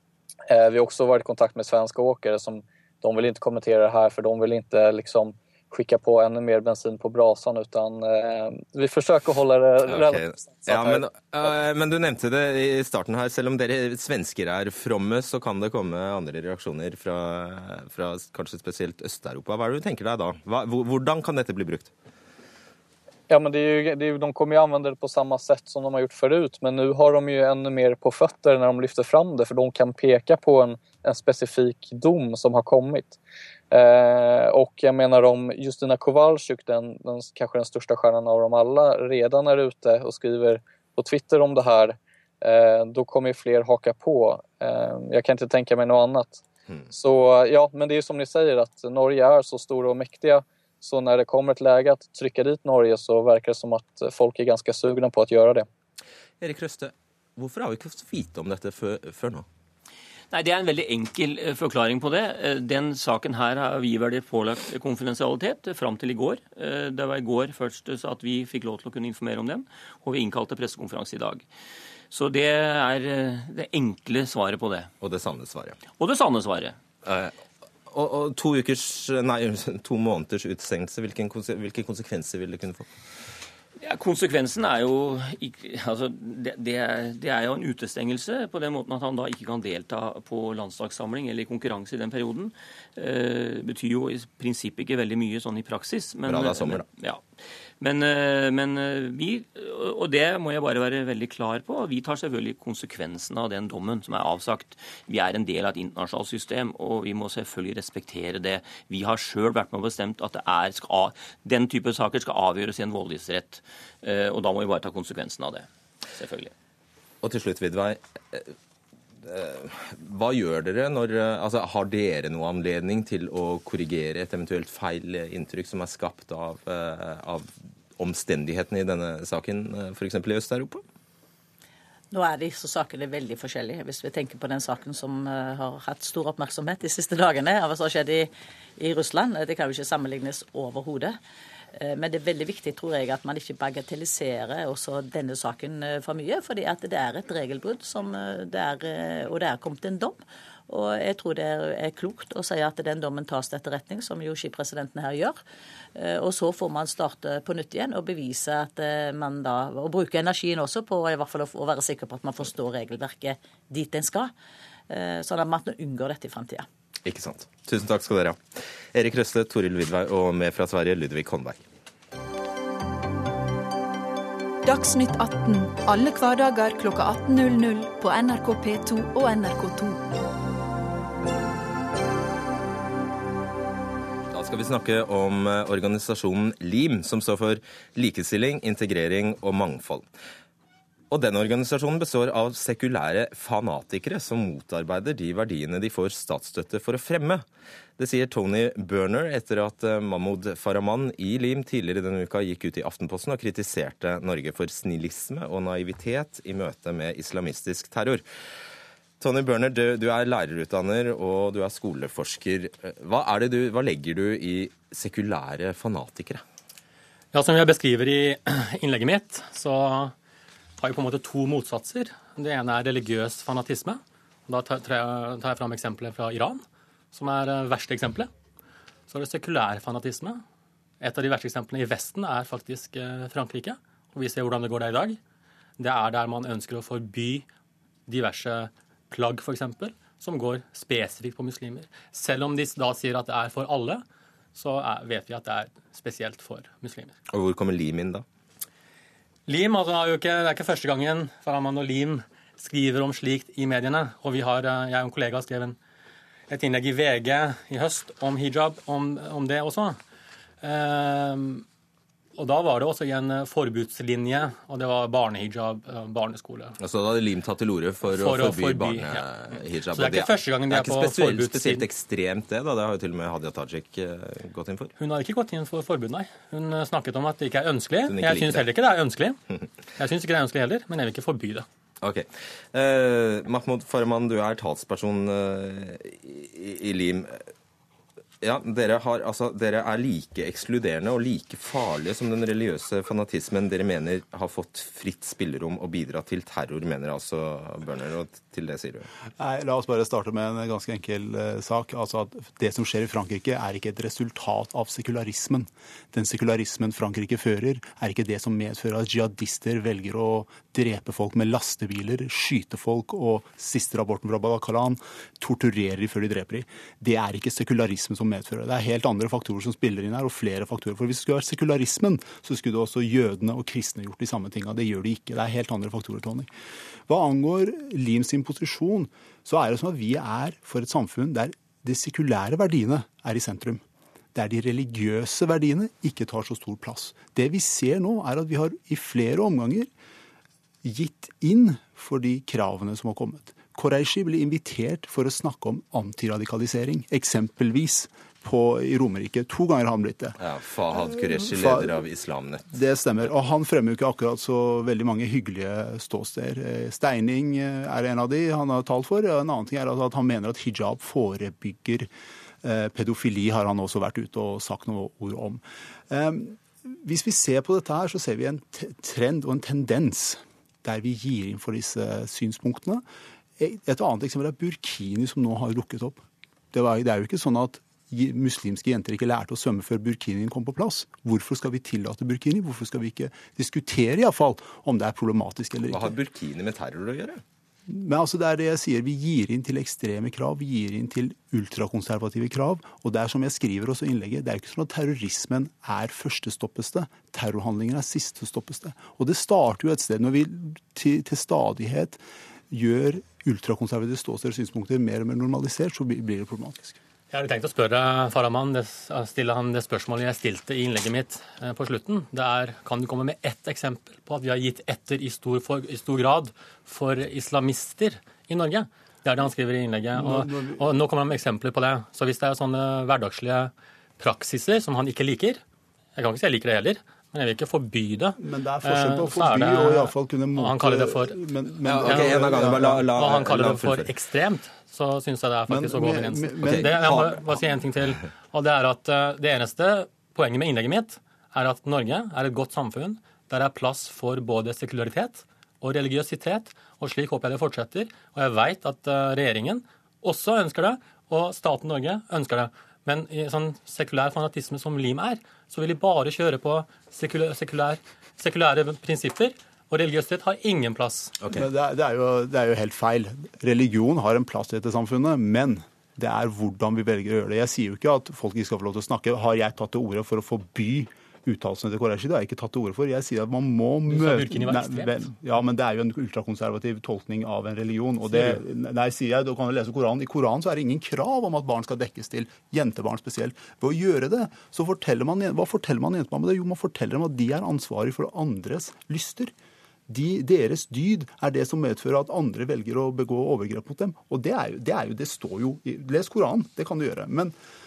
eh, vi har också varit i kontakt med svenska åkare som de vill inte kommentera det här för de vill inte liksom skicka på ännu mer bensin på brasan utan eh, vi försöker hålla det relativt Ja, men, uh, men du nevnte det i starten her. Selv om dere svensker er fromme, så kan det komme andre reaksjoner fra, fra kanskje spesielt Øst-Europa. Hva er det du tenker deg da? Hva, hvordan kan dette bli brukt? Ja, men det är ju, det är, de kommer ju använda det på samma sätt som de har gjort förut. Men nu har de ju ännu mer på fötter när de lyfter fram det. För de kan peka på en, en specifik dom som har kommit. Eh, och jag menar om Justina Kowalczyk, den, den, kanske den största stjärnan av dem alla, redan är ute och skriver på Twitter om det här. Eh, då kommer ju fler haka på. Eh, jag kan inte tänka mig något annat. Så ja, men det är som ni säger att Norge är så stora och mäktiga. Så når det kommer ett läge att trycka dit Norge så verkar det som at folk er ganske sugna på å gjøre det. Erik Røste, hvorfor har vi ikke fått vite om dette før, før nå? Nei, Det er en veldig enkel eh, forklaring på det. Eh, Den saken her har vi vært pålagt konfidensialitet fram til i går. Eh, Det var i går først så at vi fikk lov til å kunne informere om den, og vi innkalte pressekonferanse i dag. Så det er det enkle svaret på det. Og det sanne svaret. Og det sanne svaret. Eh, og, og to ukers, nei, to måneders utestengelse, hvilke, konsekvenser vil det kunne få? Ja, konsekvensen er jo altså, det, det, er, jo en utestengelse på den måten at han da ikke kan delta på landslagssamling eller i konkurranse i den perioden. Eh, betyr jo i prinsippet ikke veldig mye sånn i praksis. Men, Bra det er sommer, da. Men, ja. Men, eh, men eh, vi, og det må jeg bare være veldig klar på, vi tar selvfølgelig konsekvensen av den dommen som er avsagt. Vi er en del av et internasjonalt system, og vi må selvfølgelig respektere det. Vi har sjøl vært med og bestemt at er, skal, den type saker skal avgjøres i en voldgiftsrett. Eh, Og da må vi bare ta konsekvensen av det. Selvfølgelig. Og til slutt, Vidvei. Eh, eh, Hva gjør dere når eh, Altså, har dere noe anledning til å korrigere et eventuelt feil inntrykk som er skapt av, eh, av omstendighetene i denne saken, f.eks. i Øst-Europa? Nå er disse sakene veldig forskjellige. Hvis vi tenker på den saken som eh, har hatt stor oppmerksomhet de siste dagene, av hva som har skjedd i, i Russland, eh, det kan jo ikke sammenlignes overhodet. Eh, Men det er veldig viktig tror jeg, at man ikke bagatelliserer også denne saken eh, for mye. fordi det er et regelbrudd, eh, og det er kommet en dom. Og jeg tror det er, klokt å si at den dommen tas til etterretning, som jo skipresidenten her gjør. Og så får man starte på nytt igjen og bevise at man da Og bruke energien også på i hvert fall å, være sikker på at man forstår regelverket dit en skal. Sånn at man unngår dette i framtida. Ikke sant. Tusen takk skal dere ha. Erik Røsle, Toril Vidvei og med fra Sverige, Ludvig Holmberg. Dagsnytt 18 alle hverdager klokka 18.00 på NRK P2 og NRK2. Da skal vi snakke om eh, organisasjonen LIM, som står for likestilling, integrering og mangfold. Og den organisasjonen består av sekulære fanatikere som motarbeider de verdiene de får statsstøtte for å fremme. Det sier Tony Burner etter at eh, Mahmoud Farahman i LIM tidligere denne uka gikk ut i Aftenposten og kritiserte Norge for snillisme og naivitet i møte med islamistisk terror. Tony Børner, du, du er lærerutdanner og du er skoleforsker. Hva, er du, hva legger du i sekulære fanatikere? Ja, Som jeg beskriver i innlegget mitt, så har jo på en måte to motsatser. Det ene er religiøs fanatisme. Da tar jeg fram eksempelet fra Iran, som er det verste eksempelet. Så er det sekulær fanatisme. Et av de verste eksemplene i Vesten er faktisk eh, Frankrike. Og vi ser hvordan det går der i dag. Det er der man ønsker å forby diverse plagg, f.eks. som går spesifikt på muslimer. Selv om de da sier at det er for alle, så vet vi at det er spesielt for muslimer. Og hvor kommer lim inn da? Lim altså, det er jo ikke, Det er ikke første gangen Farahman og Lim skriver om slikt i mediene. Og vi har, eh, jeg og en kollega skrev en, et innlegg i VG i høst om hijab, om, om det også. Um, og da var det også i en eh, forbudslinje, og det var barnehijab, eh, barneskole. Altså da hadde Lim tatt til orde for, For å forby, forby, barnehijab. Så det er ikke første gangen de det er på ikke Det er ikke spesielt ekstremt, det. da. Det har jo til og med Hadia Tajik eh, gått inn for. Hun har ikke gått inn for forbud, nei. Hun snakket om at det ikke er ønskelig. Ikke Jeg syns heller ikke det er ønskelig. Jeg syns ikke det er ønskelig heller, men jeg vil ikke forby det. Ok. Eh, Mahmoud Farahman, du er talsperson eh, i, i Lim. Ja, dere, har, altså, dere er like ekskluderende og like farlige som den religiøse fanatismen dere mener har fått fritt spillerom og bidratt til terror, mener altså Børner. Og til det sier du. Nei, La oss bare starte med en ganske enkel uh, sak. Altså at Det som skjer i Frankrike, er ikke et resultat av sekularismen. Den sekularismen Frankrike fører, er ikke det som medfører at jihadister velger å drepe folk med lastebiler, skyte folk og, siste rapporten fra Balakalan torturerer de før de dreper de. Det er ikke sekularisme som medfører det. Det er helt andre faktorer som spiller inn her, og flere faktorer. For hvis det skulle vært sekularismen, så skulle det også jødene og kristne gjort de samme tinga. Det gjør de ikke. Det er helt andre faktorer, Tony. Hva angår Lim sin posisjon, så er det som at vi er for et samfunn der de sekulære verdiene er i sentrum. Der de religiøse verdiene ikke tar så stor plass. Det vi ser nå, er at vi har i flere omganger gitt inn for de kravene som har kommet. Koreishi ble invitert for å snakke om antiradikalisering, eksempelvis på, i Romerike. To ganger har han blitt det. Ja, Fahad Qureshi, leder av Islamnett. Det stemmer. Og han fremmer jo ikke akkurat så veldig mange hyggelige ståsteder. Eh, Steining eh, er en av de han har talt for. En annen ting er at han mener at hijab forebygger eh, pedofili, har han også vært ute og sagt noe ord om. Hvis vi ser på dette her, så ser vi en trend og en tendens der vi gir inn for disse synspunktene. Et annet eksempel er Burkini, som nå har rukket opp. Det, var, det er jo ikke sånn at muslimske jenter ikke lærte å svømme før burkinien kom på plass. Hvorfor skal vi tillate burkini? Hvorfor skal vi ikke diskutere i hvert fall om det er problematisk eller ikke? Hva har burkini med terror å gjøre? Men altså det er det jeg sier, Vi gir inn til ekstreme krav, vi gir inn til ultrakonservative krav. Og det er som jeg skriver også i innlegget, det er jo ikke sånn at terrorismen er førstestoppeste. Terrorhandlinger er sistestoppeste. Og det starter jo et sted. Når vi til, til stadighet gjør ultrakonservative ståsteder og synspunkter mer og mer normalisert, så blir det problematisk. Jeg hadde tenkt å spørre Farahman, det, stille han det spørsmålet jeg stilte i innlegget mitt eh, på slutten. Det er, Kan du komme med ett eksempel på at vi har gitt etter i stor, for, i stor grad for islamister i Norge? Det er det han skriver i innlegget. Og, og nå kommer han med eksempler på det. Så hvis det er sånne hverdagslige praksiser som han ikke liker Jeg kan ikke si jeg liker det heller, men jeg vil ikke forby det. Men det er forskjell på å Eh, forby det- og iallfall kunne mot... Han kaller det for men, men, Ja, okay, en av gangen, la- la- han kaller det for ekstremt, så syns jeg det er faktisk Men- å gå over men- grensen. Okay. Det, jeg må bare si en ting til. Og det er at eh, det eneste poenget med innlegget mitt er at Norge er et godt samfunn der det er plass for både sekularitet og religiøsitet. Og slik håper jeg det fortsetter. Og jeg veit at eh, regjeringen også ønsker det, og staten Norge ønsker det. Men i sånn sekulær fanatisme som Lim er, så vil de bare kjøre på sekulær, sekulær, sekulære prinsipper. Og religiøsitet har ingen plass. Okay. det, er, det, er jo, det er jo helt feil. Religion har en plass i dette samfunnet, men det er hvordan vi velger å gjøre det. Jeg sier jo ikke at folk ikke skal få lov til å snakke. Har jeg tatt til orde for å forby uttalelsene til Qureshi. Det har jeg ikke tatt til orde for. Jeg sier at man må møte Nei, Ja, men det er jo en ultrakonservativ tolkning av en religion. Og det, nei, sier jeg, da kan du lese Koranen. I Koranen så er det ingen krav om at barn skal dekkes til. Jentebarn spesielt. Ved å gjøre det, så forteller man Hva forteller man jentene med det? Jo, man forteller dem at de er ansvarlig for andres lyster. De, deres dyd er det som medfører at andre velger å begå overgrep mot dem. Og det er jo, det, er jo, det står jo i Les Koranen, det kan du gjøre. Men